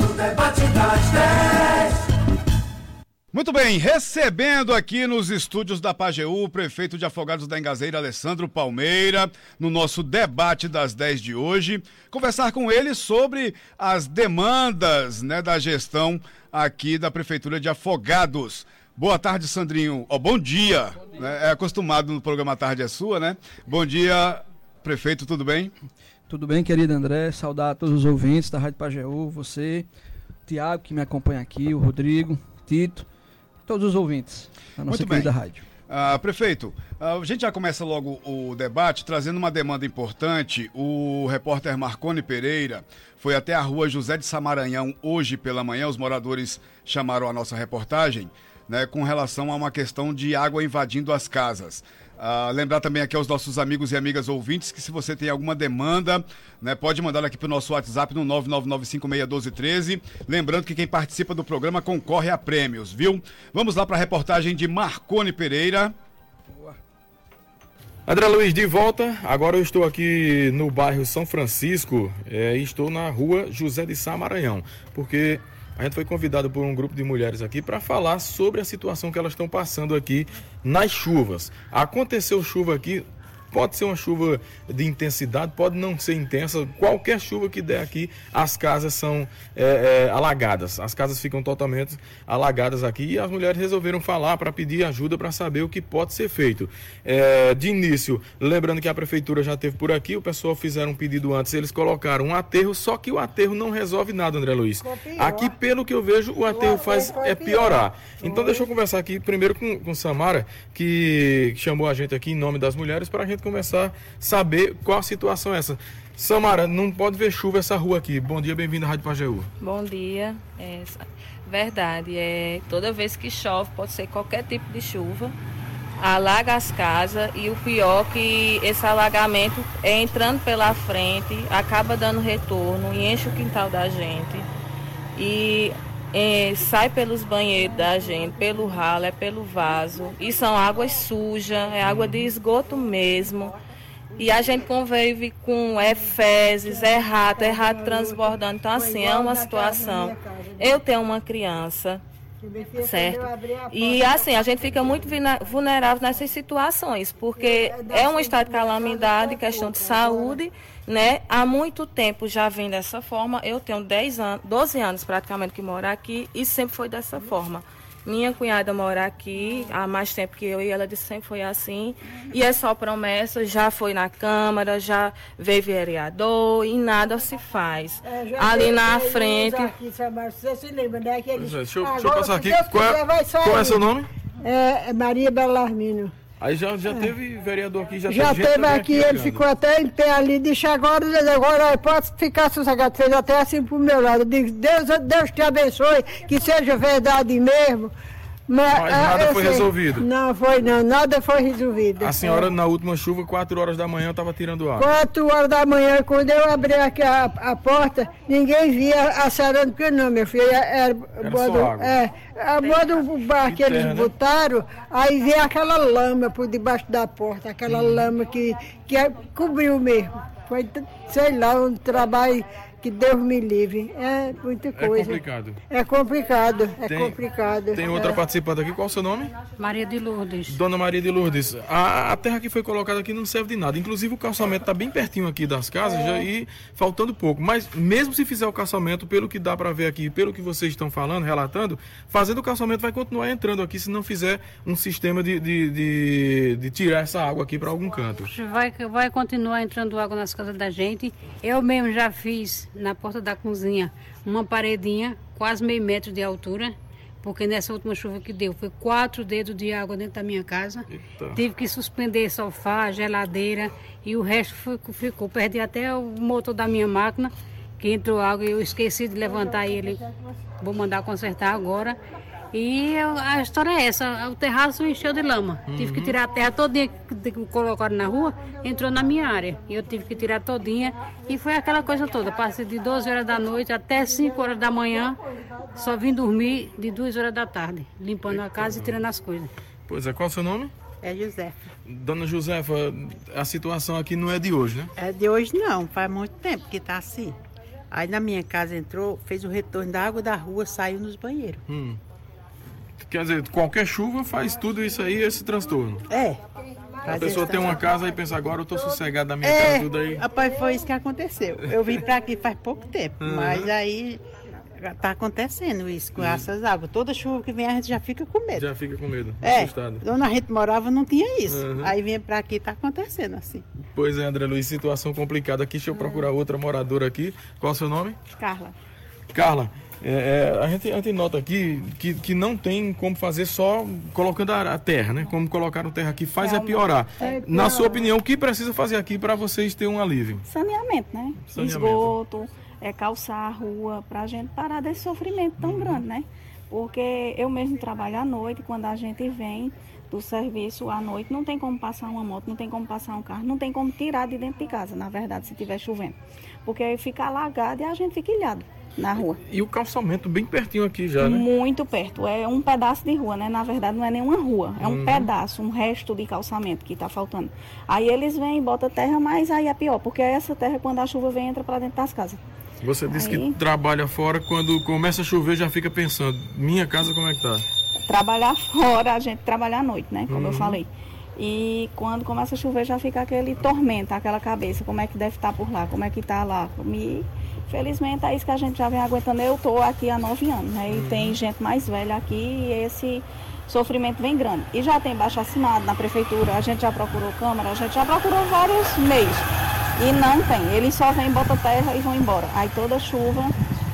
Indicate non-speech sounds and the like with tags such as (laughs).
Muito bem, recebendo aqui nos estúdios da Pajeú o prefeito de Afogados da Engazeira, Alessandro Palmeira, no nosso debate das 10 de hoje, conversar com ele sobre as demandas né, da gestão aqui da Prefeitura de Afogados. Boa tarde, Sandrinho. Oh, bom dia. Bom dia. É acostumado no programa Tarde é Sua, né? Bom dia, prefeito, tudo bem? Tudo bem, querido André. Saudar a todos os ouvintes da Rádio Pajeú, você, Tiago, que me acompanha aqui, o Rodrigo, Tito todos os ouvintes da nossa Muito querida bem. rádio. Uh, prefeito, uh, a gente já começa logo o debate trazendo uma demanda importante. O repórter Marcone Pereira foi até a rua José de Samaranhão hoje pela manhã. Os moradores chamaram a nossa reportagem né, com relação a uma questão de água invadindo as casas. Uh, lembrar também aqui aos nossos amigos e amigas ouvintes que se você tem alguma demanda, né, pode mandar aqui para o nosso WhatsApp no 999561213. Lembrando que quem participa do programa concorre a prêmios, viu? Vamos lá para a reportagem de Marcone Pereira. André Luiz, de volta. Agora eu estou aqui no bairro São Francisco é, e estou na rua José de Sá Maranhão, porque a gente foi convidado por um grupo de mulheres aqui para falar sobre a situação que elas estão passando aqui nas chuvas. Aconteceu chuva aqui Pode ser uma chuva de intensidade, pode não ser intensa. Qualquer chuva que der aqui, as casas são é, é, alagadas. As casas ficam totalmente alagadas aqui e as mulheres resolveram falar para pedir ajuda para saber o que pode ser feito. É, de início, lembrando que a prefeitura já teve por aqui, o pessoal fizeram um pedido antes, eles colocaram um aterro, só que o aterro não resolve nada, André Luiz. Aqui, pelo que eu vejo, o aterro faz é piorar. Então, deixa eu conversar aqui primeiro com, com Samara, que chamou a gente aqui em nome das mulheres para a gente começar a saber qual a situação é essa. Samara, não pode ver chuva essa rua aqui. Bom dia, bem-vindo à Rádio Pajeú. Bom dia. É, verdade, é, toda vez que chove, pode ser qualquer tipo de chuva, alaga as casas e o pior é que esse alagamento é entrando pela frente, acaba dando retorno e enche o quintal da gente. E é, sai pelos banheiros da gente, pelo ralo, é pelo vaso. E são águas sujas, é água de esgoto mesmo. E a gente convive com é fezes, é rato, é rato transbordando. Então, assim, é uma situação. Eu tenho uma criança, certo? E assim, a gente fica muito vulnerável nessas situações, porque é um estado de calamidade, questão de saúde né? Há muito tempo já vem dessa forma. Eu tenho 10 anos, 12 anos praticamente que moro aqui e sempre foi dessa forma. Minha cunhada mora aqui há mais tempo que eu e ela disse sempre foi assim. E é só promessa, já foi na Câmara, já veio vereador e nada se faz. É, Ali na frente. Aqui, você se lembra, né? Aqueles... Deixa, eu, deixa eu passar aqui. Qual é, qual é seu nome? É, é Maria Belarmino. Aí já, já teve vereador aqui, já, já teve, teve aqui, ele ficou até em pé ali, disse agora, agora pode ficar sossegado, fez até assim pro meu lado. Digo, Deus, Deus te abençoe, que seja verdade mesmo. Mas, Mas nada foi resolvido. Não foi, não, nada foi resolvido. A senhora, é. na última chuva, 4 horas da manhã, estava tirando água. 4 horas da manhã, quando eu abri aqui a, a porta, ninguém via a cerâmica, não, meu filho. Era, era, era só água. É, a boa do bar que eles botaram, aí veio aquela lama por debaixo da porta, aquela hum. lama que, que cobriu mesmo. Foi, sei lá, um trabalho que Deus me livre. É muita é coisa. É complicado. É complicado, é tem, complicado. Tem outra é. participante aqui, qual é o seu nome? Maria de Lourdes. Dona Maria de Lourdes, a, a terra que foi colocada aqui não serve de nada. Inclusive o calçamento está bem pertinho aqui das casas é. já, e faltando pouco. Mas mesmo se fizer o calçamento, pelo que dá para ver aqui, pelo que vocês estão falando, relatando, fazendo o calçamento vai continuar entrando aqui se não fizer um sistema de, de, de, de tirar essa água aqui para algum canto. Vai, vai continuar entrando água nas casas da gente. Eu mesmo já fiz na porta da cozinha uma paredinha, quase meio metro de altura, porque nessa última chuva que deu foi quatro dedos de água dentro da minha casa. Eita. Tive que suspender sofá, geladeira e o resto ficou, ficou. Perdi até o motor da minha máquina, que entrou água e eu esqueci de levantar ele. Vou mandar consertar agora. E a história é essa, o terraço encheu de lama. Uhum. Tive que uhum. tirar a terra todinha que colocaram na rua, entrou na minha área. E eu tive que tirar todinha. E foi aquela coisa toda. Passei de 12 horas da noite até 5 horas da manhã, só vim dormir de 2 horas da tarde, limpando a casa e tirando as coisas. Pois é, qual é o seu nome? É Josefa. Dona Josefa, a situação aqui não é de hoje, né? É de hoje não, faz muito tempo que tá assim. Aí na minha casa entrou, fez o retorno da água da rua, saiu nos banheiros. Hum. Quer dizer, qualquer chuva faz tudo isso aí, esse transtorno. É. A pessoa tem uma casa e pensa, agora eu tô sossegado da minha é, casa, tudo aí. Rapaz, foi isso que aconteceu. Eu vim pra aqui faz pouco tempo, uhum. mas aí tá acontecendo isso com uhum. essas águas. Toda chuva que vem a gente já fica com medo. Já fica com medo, é, assustado. Onde a gente morava não tinha isso. Uhum. Aí vem pra aqui tá acontecendo assim. Pois é, André Luiz, situação complicada aqui. Deixa eu procurar outra moradora aqui. Qual é o seu nome? Carla. Carla, é, é, a, gente, a gente nota aqui que, que não tem como fazer só colocando a, terra, né? Como colocar a terra aqui faz é, é piorar. É Na sua opinião, o que precisa fazer aqui para vocês terem um alívio? Saneamento, né? Saneamento. Esgoto, é, calçar a rua, para a gente parar desse sofrimento tão uhum. grande, né? Porque eu mesmo trabalho à noite, quando a gente vem do serviço à noite, não tem como passar uma moto, não tem como passar um carro, não tem como tirar de dentro de casa, na verdade, se estiver chovendo. Porque aí fica alagado e a gente fica ilhado na rua. E o calçamento bem pertinho aqui já, né? Muito perto. É um pedaço de rua, né? Na verdade, não é nenhuma rua. É um uhum. pedaço, um resto de calçamento que está faltando. Aí eles vêm e botam terra, mas aí é pior, porque essa terra, quando a chuva vem, entra para dentro das casas. Você disse aí... que trabalha fora, quando começa a chover já fica pensando, minha casa como é que tá? Trabalhar (laughs) fora, a gente trabalha à noite, né? Como uhum. eu falei. E quando começa a chover já fica aquele tormenta, aquela cabeça, como é que deve estar tá por lá, como é que está lá. E Felizmente é isso que a gente já vem aguentando. Eu estou aqui há nove anos, né? E uhum. tem gente mais velha aqui e esse sofrimento vem grande. E já tem baixo assinado na prefeitura, a gente já procurou Câmara, a gente já procurou vários meios. E não tem. Eles só vêm, botam terra e vão embora. Aí toda chuva